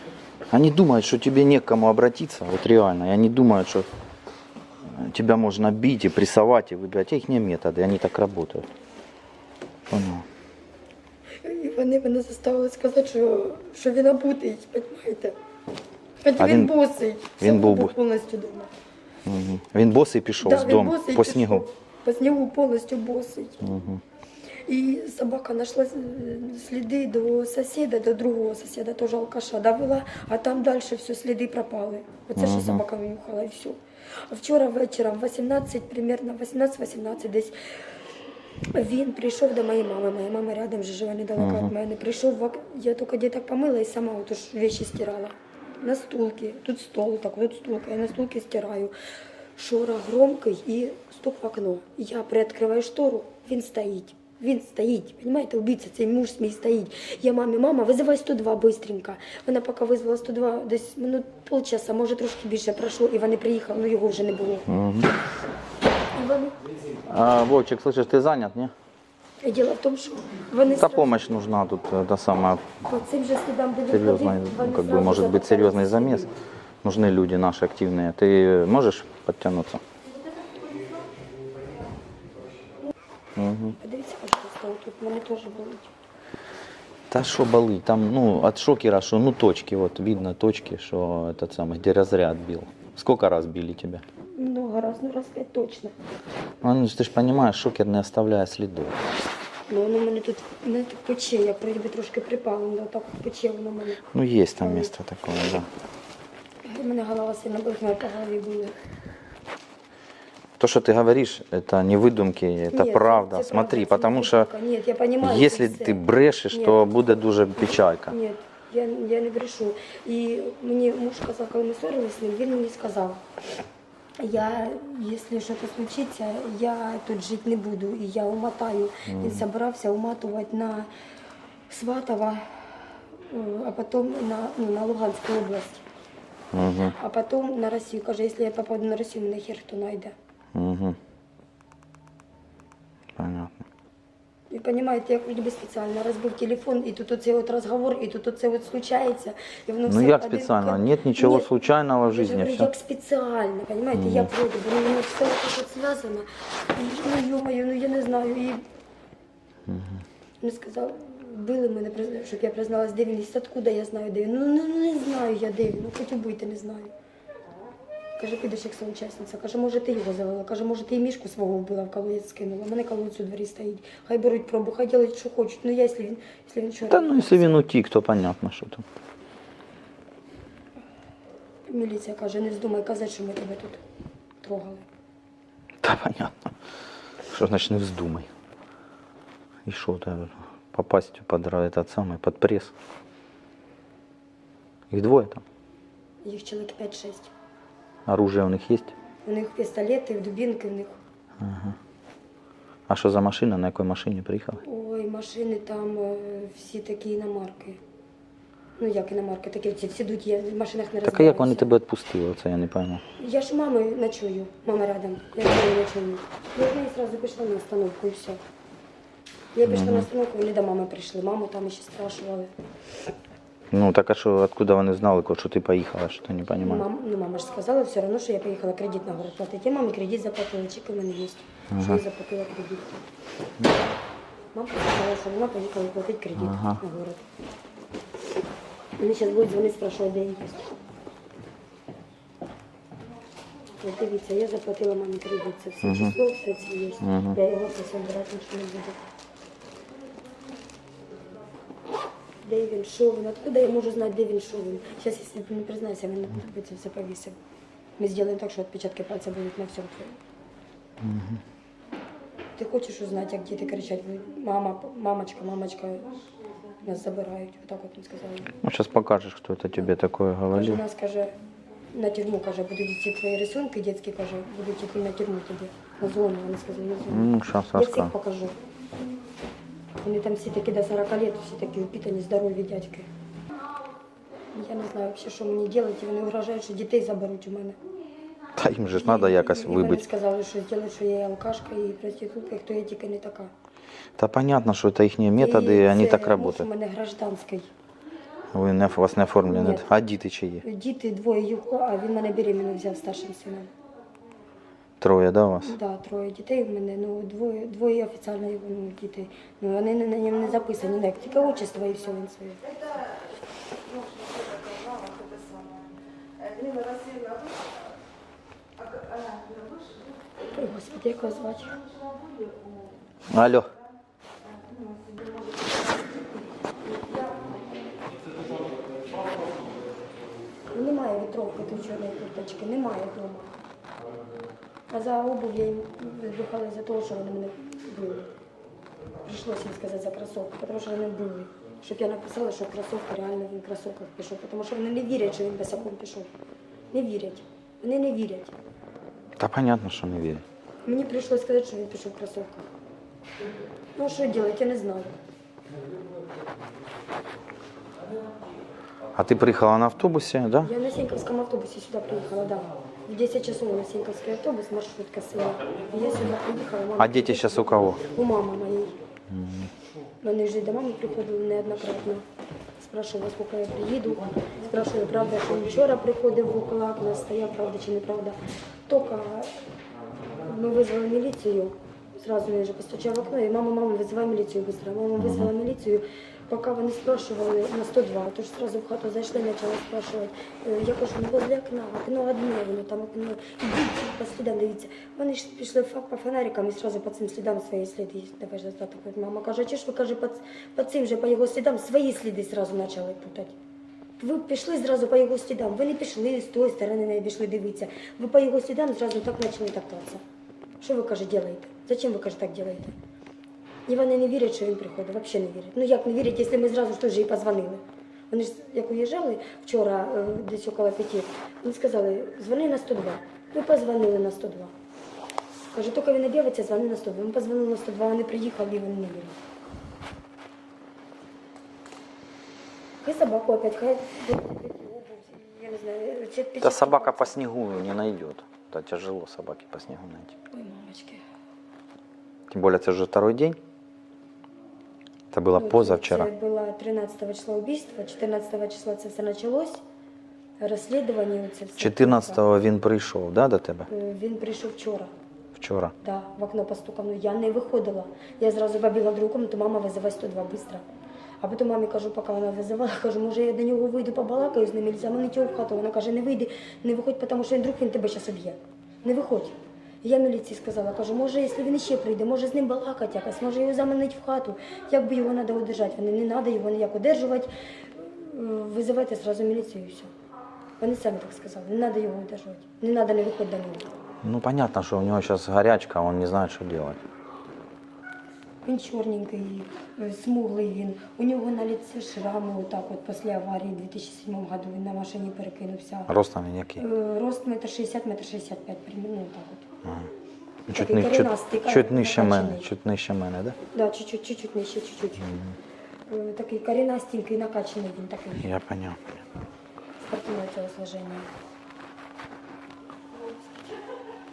Они думают, что тебе не к кому обратиться, вот реально. И они думают, что тебя можно бить и прессовать, и выбирать. А их не методы, они так работают. Понял. І вони мене заставили сказати, що, що він обутий, розумієте? Хоч А він- він він був би- повністю вдома. Він босий пішов з Да, він дому по пішов. снігу. По снігу повністю босий. Мгм. І собака знайшла е, сліди до сусіда, до другого сусіда, теж алкаша, довела, а там далі все, сліди пропали. Оце що Мгм. собака винюхала і все. А вчора вечором, 18, примерно 18-18 десь, він прийшов до моєї мами. Моя мама рядом живе недалеко від мене. Прийшов, в ок- я тільки діток помила і сама отож вещи стирала. На стулки, тут стол, так, тут стулка, я на стулке стираю. Шорох громкий і стук в окно. Я приоткриваю штору, він стоїть. Він стоїть, понимаете, убийця, цей муж мій стоїть. Я мамі, мама, визивай 102 быстренько. Вона поки визвала 102, десь минут полчаса, може трошки більше пройшло, і вони приїхали, але його вже не було. Мгм. І вони... А, Вовчик, слышишь, ты занят, не? Діло в тому, що вони Та помощь нужна тут, э, та самая по цим же слідам, де він серьезная, ходив, как ну, бы сразу может быть запитали. замес. Нужны люди наші активные. Ти можеш підтягнутися? Угу. Подивіться, пожалуйста, тут мене теж болить. Та що болить? Там, ну, от шокера, що, ну, точки, вот, видно точки, що этот самый, где разряд бил. Сколько раз били тебя? Много раз, ну раз пять точно. Ну, ты ж понимаешь, шокер не оставляє слідів. Ну воно мене тут ну, мене так пече, я прийду трошки припало. воно так пече воно мене. Ну, є там місце такое, да. У мене голова сильно близько, на голові були. То, что ты говоришь, это не выдумки, это нет, правда. Это Смотри, правда, потому что нет, я понимаю, если ты брешешь, нет. то будет дуже печалька. Нет, я, я не брешу. И мне муж сказал, когда мы ссорились с ним, он мне сказал, я, если что-то случится, я тут жить не буду, и я умотаю. Mm. Він собрався уматывать на Сватово, э, а потом на, ну, на Луганскую область. Угу. А потом на Россию. Каже, если я попаду на Россию, нахер кто найде. Угу. Понятно. Ви розумієте, як люди спеціально розбив телефон, і тут оцей от розговор, і тут оце от случається. І воно ну, все як один- специально? Нет ничего случайного в Я жизни. Все. Як спеціально, розумієте, я проти, бо воно все так зв'язано. Ну, йомаю, ну я не знаю. І... Він сказав, били мене, щоб я призналась, де він є, откуда я знаю, де він. Ну, ну, ну не знаю я, де він, ну хоч убийте, не знаю. Каже, підеш як соучасниця. Каже, може ти його завела. Каже, може ти і мішку свого вбила, в колодець скинула. Мене колодець у дворі стоїть. Хай беруть пробу, хай делають, що хочуть. Ну я, якщо він, якщо він вчора. Да ну если він утік, то понятно, що там. Міліція каже, не вздумай казати, що ми тебе тут трогали. Та понятно. Що значить не вздумай. І що тебе попасть ра- этот самый, под пресс. Їх двоє там. Їх чоловік 5-6. Оружие у них є? У них пістолети, дубінки, у них. Ага. А що за машина? На якій машині приїхали? Ой, машини там е, всі такі іномарки. Ну як іномарки, такі ці всі дуть, я в машинах не Так а як вони розбираюся. тебе відпустили? Це я не пойму. Я ж мами ночую, мама рядом, я з нею ночую. Я з нею одразу пішла на остановку і все. Я пішла на остановку, вони до мами прийшли. Маму там ще спрашували. Ну так а що, откуда вони знали, що ти поїхала, що ти не розумію? Мам, ну, мама ж сказала все одно, що я поїхала кредит на город платити. Я мамі кредит заплатила, чек у мене є. Що я заплатила кредит. Мама сказала, що вона поїхала платити кредит Ага. на город. Вони зараз будуть дзвонити, спрашувати, де я є. От дивіться, я заплатила мамі кредит, це все число, все це є. Я його все собирати нічого не буду. Де він, що він, откуда я можу знати, де він, що він. Зараз, якщо ти не признайся, він на це все повісив. Ми зробимо так, що відпечатки пальця будуть на всьому. Ти хочеш узнати, як діти кричать, мама, мамочка, мамочка, нас забирають. Отак от він сказав. Ну сейчас покажешь, кто это тебе такое Каже, говорил. нас каже, на тюрму, каже, будуть ці твої рисунки дітські, каже, будуть йти на тюрму тобі. На зону, вони сказали, на зону. Ну, сейчас Я всіх покажу. Вони там всі такі до 40 років, всі такі упитані, здорові дядьки. Я не знаю взагалі, що мені робити. Вони вважають, що дітей заберуть у мене. Та їм же ж треба якось І вони вибити. сказали, що зроблять, що я і алкашка і проститутка, і хто я тільки не така. Та понятно, що це їхні методи, І і вони це так муж у працюють. мене гражданський. Ви не, у вас не оформлені. Ні. А діти чиї? Діти двоє його, а він мене беременну взяв старшим сином. Троє, да, у вас? Да, троє дітей в мене, ну двоє, двоє офіційно ну, дітей. Ну вони на на ньому не записані, як тільки отчество і все він своє. Ой, Господи, як його звати? Алло. Ну, Немає вітровки до чорної курточки, немає вдома. А за обув я їм відбухала за того, що вони мене били. Прийшлося їм сказати за кросовки, тому що вони били. Щоб я написала, що кросовки реально він в кросовках пішов, тому що вони не вірять, що він босяком пішов. Не вірять. Вони не вірять. Та понятно, що не вірю. Мені прийшлося сказати, що він пішов в кросовках. Ну що робити, я не знаю. А ти приїхала на автобусі, да? Я на Сеньковском автобусе сюда приехала, да. В 10 часов на Сеньковский автобус, маршрутка села. И я сюда приехала. Мама А діти зараз у кого? У мамы моей. Вони вже до мами приходили неоднократно. Спрашивала, сколько я приїду. Спрашивала, правда, що він вчора приходив в околак, нас стояв, правда чи неправда. Тільки ми визвали міліцію. Сразу він вже постучав в окно, і мама, мама, визивай міліцію швидко. Мама визвала міліцію, поки вони спрашивали на 102, тож сразу в хату зайшли, почали спрашивати. Е, Я кажу, ну возле окна, окно одне, воно там окно. Ідіть по слідам, дивіться. Вони ж пішли по фонарикам і сразу по цим слідам свої сліди. Давай ж остаток. Мама каже, чи ж ви каже, по, по цим же, по його слідам свої сліди сразу почали путати. Ви пішли зразу по його слідам. Ви не пішли з тої сторони, не пішли дивитися. Ви по його слідам зразу так почали топтатися. Що ви каже, робите? Зачем ви каже, так робите? І вони не вірять, що він приходить, взагалі не вірять. Ну як не вірять, якщо ми зразу ж теж і позвонили. Вони ж як уїжджали вчора, е, десь около п'яти, вони сказали, дзвони на 102. Ми позвонили на 102. Кажу, тільки він об'явиться, дзвони на 102. Ми позвонили на 102, вони приїхали і вони не вірять. Хай собаку опять, хай я не знаю, чи Да печатки собака по снегу не найдет. Да тяжело собаке по снегу найти. Ой, мамочки. Тем более это уже второй день. Это было Ну, позавчера. Це було 13 числа убийства, 14 числа це все почалось. Розслідування це все. 14-го він прийшов, да, до тебе? Е, Він прийшов вчора. Вчора. Да, в окно постукав. Ну я не виходила. Я зразу побігла другу комнату, мама визивай 102 швидко. А потім мамі кажу, поки вона визивала, кажу, може я до нього вийду, побалакаю з ним, і заманить його в хату. Вона каже, не вийди, не виходь, тому що він друг він тебе зараз уб'є. Не виходь. Я міліції сказала, кажу, може, якщо він ще прийде, може з ним балакати якось, може його заманить в хату, як би його треба одержати. Вони не треба його ніяк одержувати, визивайте зразу міліцію і все. Вони самі так сказали, не треба його одержувати, не треба не виходити до нього. Ну, понятно, что у него сейчас горячка, он не знает, что делать. Він чорненький, е, смуглий він. У нього на лиці шрами, отак от після аварії у 2007 году він на машині перекинувся. Ростом він який? Е, Рост метр 60, метр 65, примерно так от. Ага. Такий Чуть, ни, чуть, коренастий, чуть нижче мене, накачаний. чуть нижче мене, да? Да, чуть-чуть, чуть-чуть нижче, чуть-чуть. Е, Такий коренастенький, накачаний він такий, Я понял. спортивного телосложения.